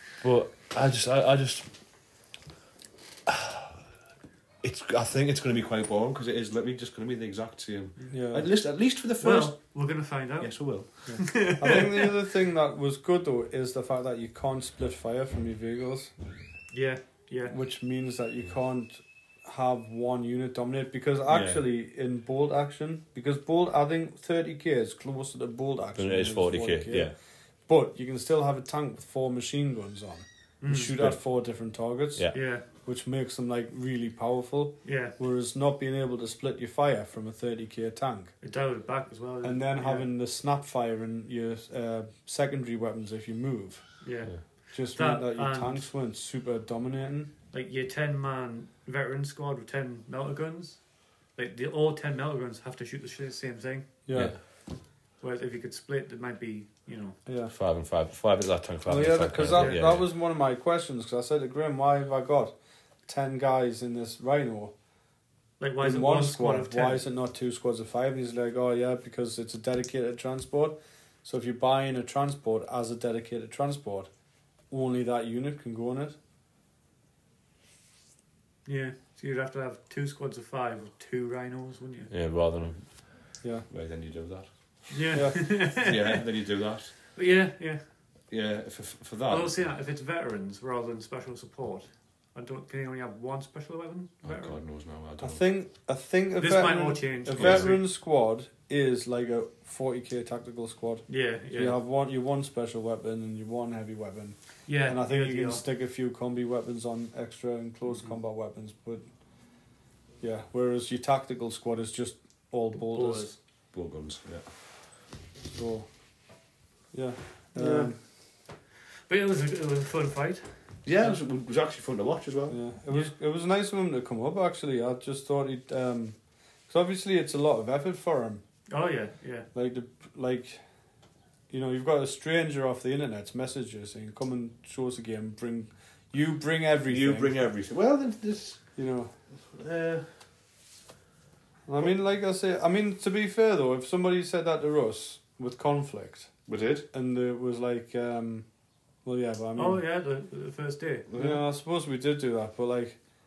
But I just, I, I just, it's. I think it's going to be quite boring because it is literally just going to be the exact same. Yeah. At least, at least for the first. Well, we're gonna find out. yes, I will. I think the other thing that was good though is the fact that you can't split fire from your vehicles. Yeah, yeah. which means that you can't have one unit dominate because actually in bold action because bold I think thirty k is closer to bold action. Then it is than forty k. Yeah. but you can still have a tank with four machine guns on and Mm. shoot at four different targets, Yeah. Yeah, which makes them like really powerful. yeah. Whereas not being able to split your fire from a thirty k tank. It dialed it back as well. And then yeah. having the snap fire in your uh, secondary weapons if you move yeah, just That meant that your and- tanks weren't super dominating. like your ten man veteran squad with ten melter guns, like the all ten melter guns have to shoot the sh- same thing. Yeah, Whereas if you could split, it might be you know yeah. Five and five, five at that time. Five Well, and yeah, five because kind that, of- yeah, that yeah. was one of my questions. Because I said to Grim, why have I got 10 guys in this rhino? like why is in it one squad of ten? Why is it not two squads of five? And he's like, oh, yeah, because it's a dedicated transport. So if you buy in a transport as a dedicated transport, only that unit can go on it. Yeah, so you'd have to have two squads of five or two rhinos, wouldn't you? Yeah, rather than Yeah. right, then you do that. Yeah. yeah, then you do that. But yeah, yeah. Yeah, for for that. Well, see, if it's veterans rather than special support, I don't. Can you only have one special weapon? oh, Veteran? God knows now. I don't. I know. think, I think a, This veteran, might all change. a obviously. veteran squad is like a 40k tactical squad. Yeah, So you yeah, have one, you one special weapon and you one heavy weapon. yeah. and I think good you can deal. stick a few combi weapons on extra and close Mhm. combat weapons, but yeah. Whereas your tactical squad is just all boulders. Boulders. Ball guns. Yeah. So yeah. Yeah. Um, But it was, a, it was a fun fight. Yeah, it was, it was actually fun to watch as well. yeah. It was it was nice of him to come up actually. I just thought he'd um 'cause obviously it's a lot of effort for him. Oh yeah, yeah, Like the like you know, you've got a stranger off the internet message you saying, Come and show us a game, bring you bring everything. You bring everything. Well, then this. you know. Uh, I mean, like I say, I mean to be fair though, if somebody said that to us with conflict, we did. and it was like, um, well, yeah, but I mean, oh yeah. The, the first day. you know, I suppose we did do that, but like,